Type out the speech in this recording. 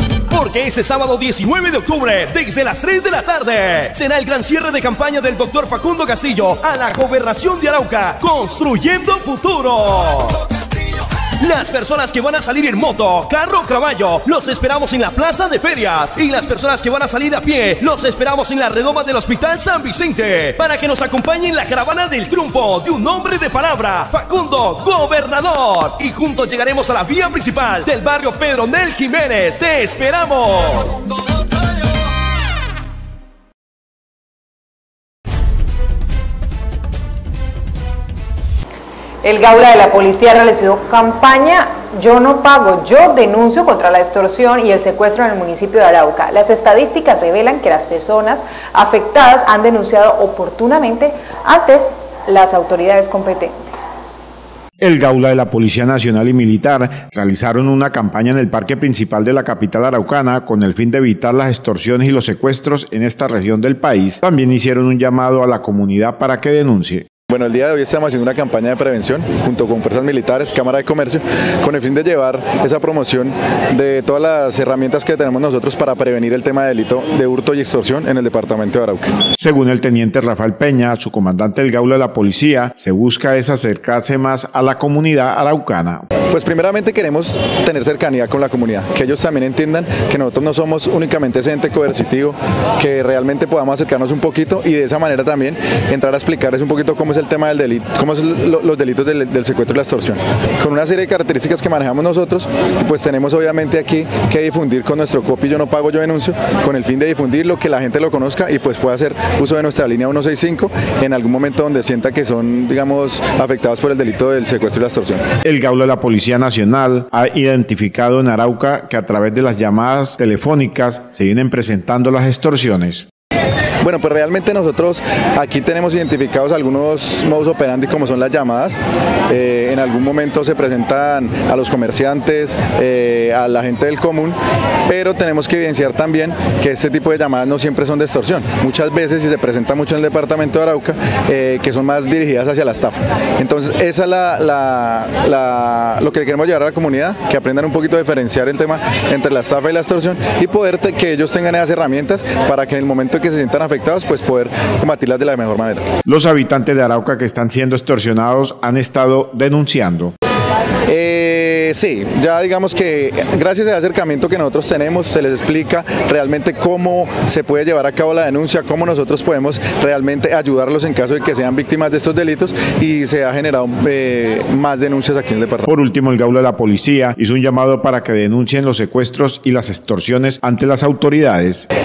Porque ese sábado 19 de octubre, desde las 3 de la tarde, será el gran cierre de campaña del doctor Facundo Castillo a la gobernación de Arauca, construyendo futuro. Las personas que van a salir en moto, carro caballo, los esperamos en la plaza de ferias. Y las personas que van a salir a pie, los esperamos en la redoma del Hospital San Vicente. Para que nos acompañen en la caravana del triunfo de un hombre de palabra, Facundo Gobernador. Y juntos llegaremos a la vía principal del barrio Pedro Nel Jiménez. ¡Te esperamos! El Gaula de la Policía realizó campaña Yo no pago, yo denuncio contra la extorsión y el secuestro en el municipio de Arauca. Las estadísticas revelan que las personas afectadas han denunciado oportunamente antes las autoridades competentes. El Gaula de la Policía Nacional y Militar realizaron una campaña en el parque principal de la capital araucana con el fin de evitar las extorsiones y los secuestros en esta región del país. También hicieron un llamado a la comunidad para que denuncie. Bueno, el día de hoy estamos haciendo una campaña de prevención junto con Fuerzas Militares, Cámara de Comercio, con el fin de llevar esa promoción de todas las herramientas que tenemos nosotros para prevenir el tema de delito de hurto y extorsión en el departamento de Arauca. Según el teniente Rafael Peña, su comandante del Gaula de la Policía, se busca es acercarse más a la comunidad araucana. Pues primeramente queremos tener cercanía con la comunidad, que ellos también entiendan que nosotros no somos únicamente ese ente coercitivo, que realmente podamos acercarnos un poquito y de esa manera también entrar a explicarles un poquito cómo es el tema del delito, cómo son los delitos del, secuestro y la extorsión. Con una serie de características que manejamos nosotros, pues tenemos obviamente aquí que difundir con nuestro copy Yo no pago, yo denuncio, con el fin de difundirlo, que la gente lo conozca y pues pueda hacer uso de nuestra línea 165 en algún momento donde sienta que son, digamos, afectados por el delito del secuestro y la extorsión. El Gaulo de la Policía Nacional ha identificado en Arauca que a través de las llamadas telefónicas se vienen presentando las extorsiones. Bueno, pues realmente nosotros aquí tenemos identificados algunos modos operandi como son las llamadas. Eh, en algún momento se presentan a los comerciantes, eh, a la gente del común, pero tenemos que evidenciar también que este tipo de llamadas no siempre son de extorsión. Muchas veces, y se presenta mucho en el departamento de Arauca, eh, que son más dirigidas hacia la estafa. Entonces, esa es la, lo que queremos llevar a la comunidad, que aprendan un poquito a diferenciar el tema entre la estafa y la extorsión y poder que ellos tengan esas herramientas para que en el momento en que se sientan afectados, pues poder combatirlas de la mejor manera. Los habitantes de Arauca que están siendo extorsionados han estado denunciando. Eh, sí, ya digamos que gracias al acercamiento que nosotros tenemos se les explica realmente cómo se puede llevar a cabo la denuncia, cómo nosotros podemos realmente ayudarlos en caso de que sean víctimas de estos delitos y se ha generado eh, más denuncias aquí en el departamento. Por último, el Gaulo de la Policía hizo un llamado para que denuncien los secuestros y las extorsiones ante las autoridades.